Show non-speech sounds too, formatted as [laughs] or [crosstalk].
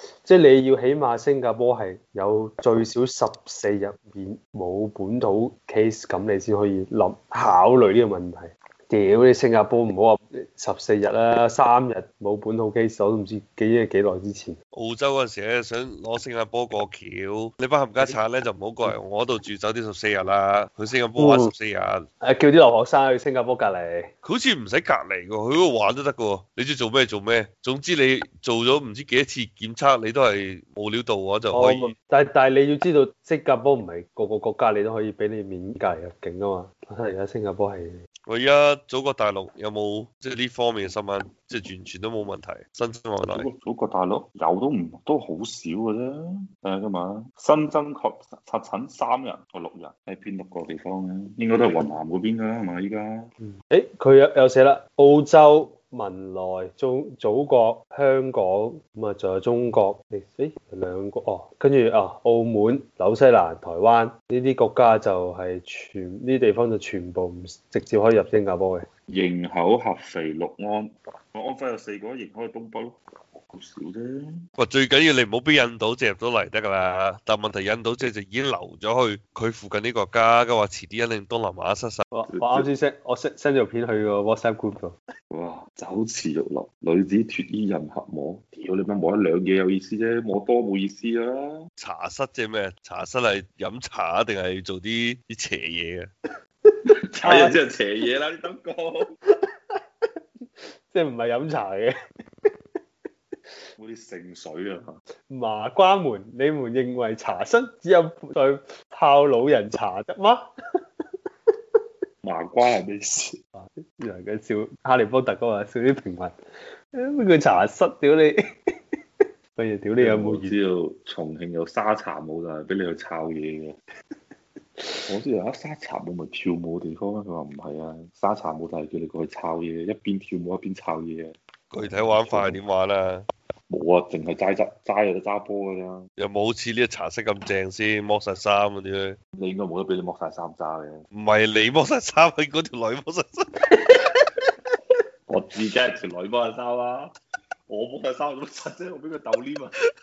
即係你要起碼新加坡係有最少十四日免冇本土 case，咁你先可以諗考慮呢個問題。屌你新加坡唔好話十四日啦，三日冇本土 case，我都唔知幾幾耐之前。澳洲嗰陣時咧想攞新加坡過橋，你班冚嗯家鏟咧就唔好過嚟我度住酒店十四日啦，去新加坡嗯玩十四日。誒啊叫啲留學生去新加坡隔離。佢好似唔使隔離喎，佢嗰度玩都得嘅喎。你中意做咩做咩，總之你做咗唔知幾多次檢測，你都係冇料到嘅話就可以。哦但係但係你要知道，新加坡唔係個個國家你都可以俾你免隔離入境啊嘛。睇下而家新加坡係我而家祖國大陸有冇即係呢方面嘅新聞？即係完全都冇問題，新增案祖例。國祖國大陸有都唔都好少嘅啫，誒噶嘛，新增確確診三人哦六人喺邊六個地方嘅？應該都係雲南嗰邊㗎啦，係嘛？依家誒，佢有有寫啦，澳洲、文萊、祖祖國、香港，咁啊，仲有中國，誒、誒兩個哦，跟住啊，澳門、紐西蘭、台灣呢啲國家就係全呢啲地方就全部唔直接可以入新加坡嘅。營口、合肥、六安，我安徽有四個，營口喺東北咯，好少啫。喂，最緊要你唔好俾印度借入到嚟得㗎啦。但問題印度即係就已經流咗去佢附近啲國家，咁話遲啲一定東南亞失勢。我我啱先 send 我 send send 條片去個 WhatsApp group 度， [laughs] 哇！酒池肉林，女子脫衣任合摸，屌你媽摸一兩嘢有意思啫，摸多冇意思啊啦。 [laughs] 茶室即係咩？茶室係飲茶定係做啲啲邪嘢嘅？睇 [laughs] 人哎真係邪嘢啦，呢等哥。嗰即係唔係飲茶嘅。啲聖水啊！麻瓜們，你們認為茶室只有對泡老人茶得嗎？麻瓜係咩事？原來佢笑哈利波特嗰個笑啲平民，咩叫茶室？屌你！ [laughs] 不如屌你有冇知道重慶有沙茶舞就係俾你去抄嘢嘅。 [laughs] 我知道有一沙茶舞咪跳舞嘅地方咩？佢話唔係啊，沙茶舞就係叫你過去抄嘢，一邊跳舞一邊抄嘢啊。具體玩法係點玩啊？冇啊，淨係齋揸齋有得揸波㗎咋。又冇好似呢個茶室咁正先，剝晒衫嗰啲咧。你應該冇得俾你剝晒衫揸嘅。唔係你剝晒衫，係嗰條女剝晒衫。我自己係條女幫佢收啦。啊我冇第三個柒啫，我俾佢鬥黏啊！